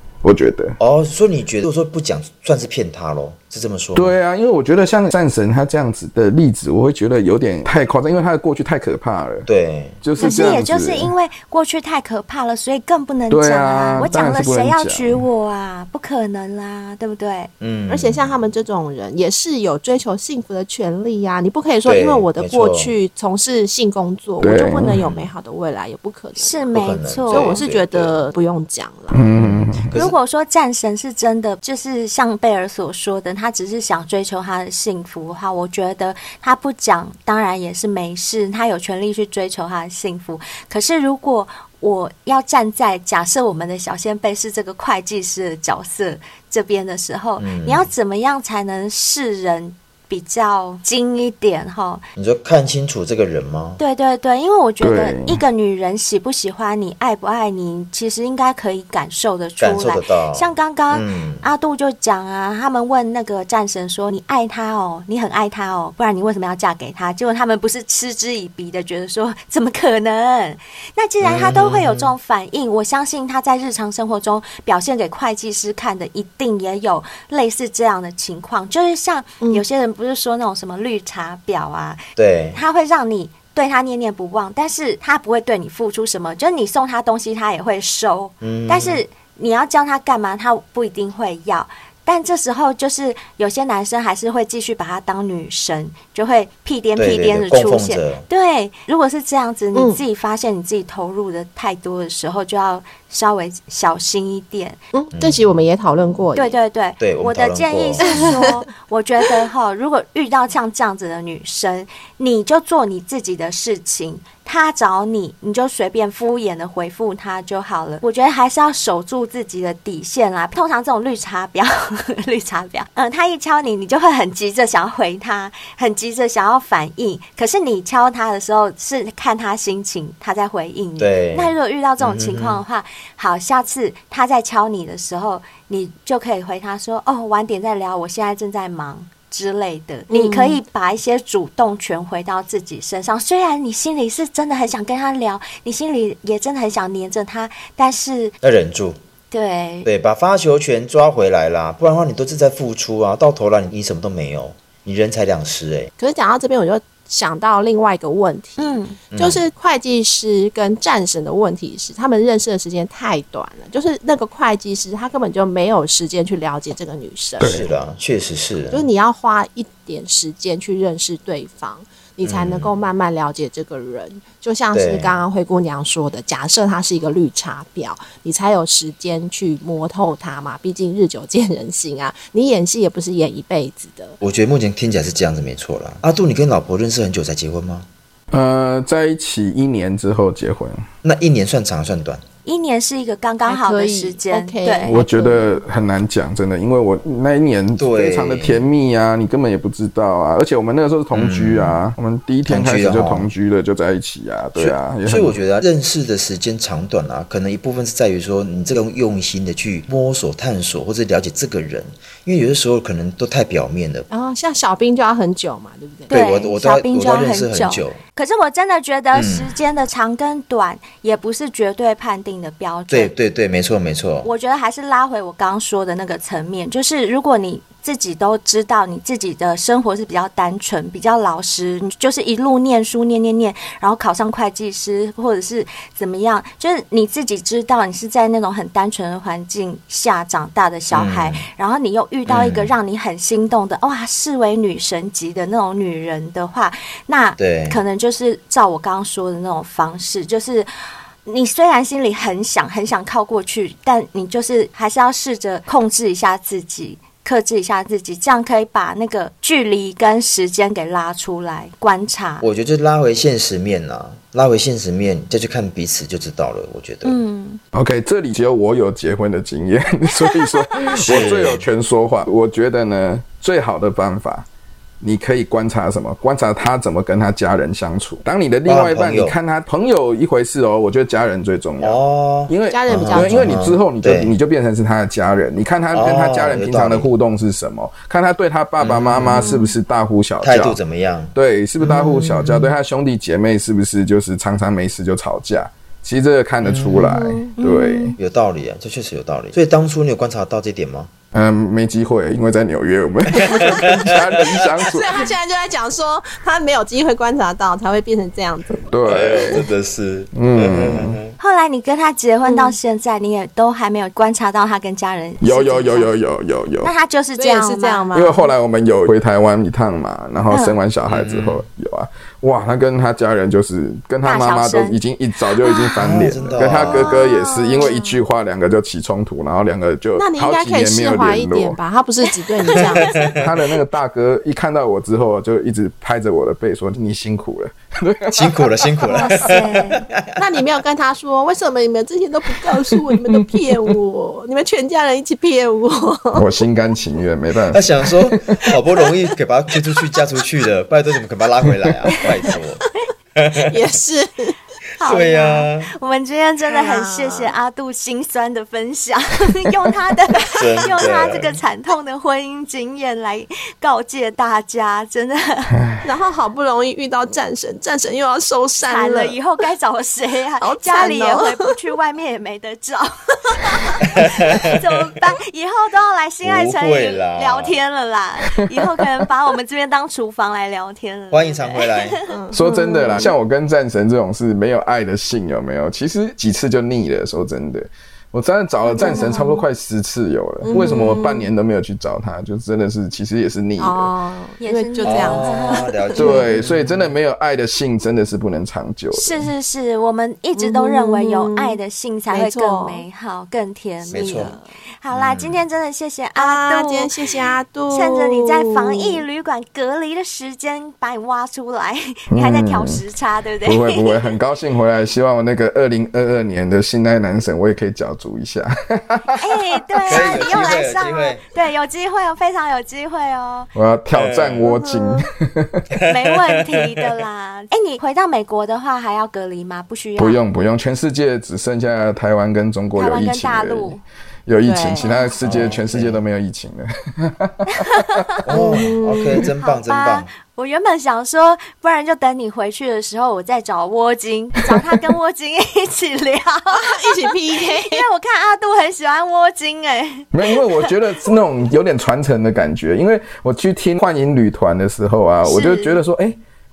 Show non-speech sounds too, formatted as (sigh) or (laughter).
我觉得。哦，所以你觉得如果说不讲，算是骗他喽？是这么说？，对啊，因为我觉得像战神他这样子的例子，我会觉得有点太夸张，因为他的过去太可怕了。对，就是可是这样子。也就是因为过去太可怕了，所以更不能讲对啊我讲当然了是不谁能要讲娶我啊？不可能啦，对不对？嗯而且像他们这种人，也是有追求幸福的权利呀、你不可以说对因为我的没错过去从事性工作，对我就不能有美好的未来，也不可能。是不可没能错。所以我是觉得不用讲了。嗯，可是如果说战神是真的，就是像贝尔所说的，他只是想追求他的幸福的话，我觉得他不讲当然也是没事，他有权利去追求他的幸福。可是如果我要站在假设我们的小先辈是这个会计师的角色这边的时候，嗯你要怎么样才能示人比较精一点哈？你说看清楚这个人吗？对对对，因为我觉得对一个女人喜不喜欢你、爱不爱你，其实应该可以感受得出来。感受得到像刚刚嗯阿杜就讲啊，他们问那个战神说：“你爱他哦，你很爱他哦，不然你为什么要嫁给他？”结果他们不是嗤之以鼻的，觉得说：“怎么可能？”那既然他都会有这种反应，我相信他在日常生活中表现给会计师看的，一定也有类似这样的情况。就是像有些人不是说那种什么绿茶婊啊，对，他会让你对他念念不忘，但是他不会对你付出什么，就是你送他东西，他也会收，嗯但是你要教他干嘛，他不一定会要。但这时候就是有些男生还是会继续把她当女生，就会屁颠对屁对颠的对供出奉现。者对，如果是这样子，你嗯自己发现你自己投入的太多的时候，就要稍微小心一点。嗯，这集我们也讨论过耶，对对对，对我我们的讨论建议是过 (laughs) 说，我觉得哈，如果遇到像这样子的女生，你就做你自己的事情，她找你，你就随便敷衍的回复她就好了。我觉得还是要守住自己的底线啦。通常这种绿茶婊， (laughs) 绿茶婊，嗯，她一敲你，你就会很急着想要回她，很急着想要反应。可是你敲她的时候，是看她心情，她在回应你。对那如果遇到这种情况的嗯话，好，下次他在敲你的时候，你就可以回他说：“哦，晚点再聊，我现在正在忙。”之类嗯的，你可以把一些主动权回到自己身上。虽然你心里是真的很想跟他聊，你心里也真的很想黏着他，但是要忍住，对对，把发球权抓回来啦，不然的话你都是在付出啊，到头来你你什么都没有，你人财两失哎、可是讲到这边，我就想到另外一个问题，嗯，就是会计师跟战神的问题是，他们认识的时间太短了，就是那个会计师他根本就没有时间去了解这个女生，是啦，确实是就是你要花一点时间去认识对方。你才嗯能够慢慢了解这个人，就像是对刚刚灰姑娘说的，假设她是一个绿茶婊，你才有时间去摸透她嘛。毕竟日久见人心啊，你演戏也不是演一辈子的。我觉得目前听起来是这样子没错啦。阿杜，你跟老婆认识很久才结婚吗？呃，在一起一年之后结婚，那一年算长还算短？一年是一个刚刚好还可的以时间。 OK 对，我觉得很难讲，真的，因为我那一年对非常的甜蜜啊，你根本也不知道啊，而且我们那个时候是同居啊，我们第一天开始就同嗯同居了，就在一起啊，对啊，也很所以我觉得啊、认识的时间长短啊，可能一部分是在于说你这种用心的去摸索、探索或者了解这个人，因为有的时候可能都太表面了。然后像小兵就要很久嘛，对不对？对我，我都要小兵我都要就认识很很久可是我真的觉嗯得时间的长跟短也不是绝对判定的标准。对对对，没错没错。我觉得还是拉回我刚刚说的那个层面，就是如果你自己都知道你自己的生活是比较单纯、比较老实，你就是一路念书念念念，然后考上会计师或者是怎么样，就是你自己知道你是在那种很单纯的环境下长大的小孩，然后你又遇到一个让你很心动的、哇，视为女神级的那种女人的话，那对可能就是照我刚刚说的那种方式，就是你虽然心里很想很想靠过去，但你就是还是要试着控制一下自己，克制一下自己，这样可以把那个距离跟时间给拉出来观察。我觉得就拉回现实面啊，拉回现实面再去看彼此就知道了。我觉得，嗯， OK，这里只有我有结婚的经验， (laughs) 所以 (laughs) 说我最有权说话。我觉得呢，最好的办法，你可以观察什么？观察他怎么跟他家人相处。当你的另外一包含啊半，朋友你看他朋友一回事哦，我觉得家人最重要。哦，因为家人比较对因为你之后你就对你就变成是他的家人，你看他跟他家人哦有平常道的理嗯互动是什么，看他对他爸爸妈妈是不是大呼小态叫度，怎么样？对，是不是大呼小嗯叫？对他兄弟姐妹是不是就是常常没事就吵架？其实这个看得出来，嗯对，有道理啊，这确实有道理。所以当初你有观察到这点 (laughs) 吗？嗯，没机会，因为在纽约我们跟家人相 (laughs) 处啊所以，他现在就在讲说，他没有机会观察到，才会变成这样子。对，真的是，嗯，后来你跟他结婚嗯到现在，你也都还没有观察到他跟家人有有是怎有么样，有有有有那，他就是所这以也样是这样吗？吗因？为后来我们有回台湾一趟嘛，然后生完小孩之后嗯有啊，哇，他跟他家人就是跟他妈妈大小都声 (laughs) 已啊经一早就已经翻脸啊真的了，哦跟他哥哥也是因为一句话两个就起冲突，然后两个就那你应好该几可以年没释有怀一联点络。吧？他不是只对你这 (laughs) 样子，他的那个大哥一看到我之后，就一直拍着我的背说：“你辛苦了。辛苦了，辛苦了。对 (laughs) 那你没有跟他说，为什么你们之前都不告诉我？你们都骗我，你们全家人一起骗我。” (laughs) 我心甘情愿，没办法 (laughs) 他。想说，好不容易给把他推出去、嫁出去了，拜托你们可把他拉回来 (laughs) 啊！拜托，也是，好对呀、 (laughs) 我们今天真的很谢啊谢阿杜心酸的分享， (laughs) 用他的 (laughs) 真的用他这个惨痛的婚姻经验来告诫大家，真 (laughs) 的然后好不容易遇到战神，战神又要收山惨了了，，以后该找谁啊？好惨哦家里也回不去，外面也没得找， (laughs) 怎么办？以后都要来新爱成不语会啦聊天了啦，以后可能把我们这边当厨房来聊天了。欢迎常回来。说真的啦，像我跟战神这种是没有爱的性，有没有？其实几次就腻了。说真的，我真的找了战神差不多快十次有了。为什么我半年都没有去找他？就真的是其实也是腻了。哦，也因为是就你 (laughs) 这样子。哦，了解。对，所以真的没有爱的性真的是不能长久的。是是是，我们一直都认为有爱的性才会没错更美好、更甜没蜜错的。好啦，今天真的谢谢阿啊，杜，今天谢谢阿杜，趁着你在防疫旅馆隔离的时间把你挖出来，你还在调时差，对不对？不会不会，很高兴回来，希望我那个二零二二年的性爱男神我也可以角逐一下。 (laughs) (laughs) 哎，对可以啊，有你又来机会有上机了会，对，有机会哦，非常有机会哦，我要挑战窝精，没问题的啦。哎，你回到美国的话还要隔离吗？不需要，不。用不用，全世界只剩下台湾跟中国台有湾疫跟情大而陆已，有疫情，对其他世界全世界都没有疫情了。哦，OK，真好棒，真吧棒。，我原本想说，不然就等你回去的时候，我再找窝 (laughs) 精，找他跟窝精一起聊， (laughs) 一起 (laughs) PK，因为我看阿杜很喜欢窝精、哎， (laughs) 没有，因为我觉得是那种有点传承的感觉。因为我去听幻影旅团的时候啊，是我就觉得说，哎、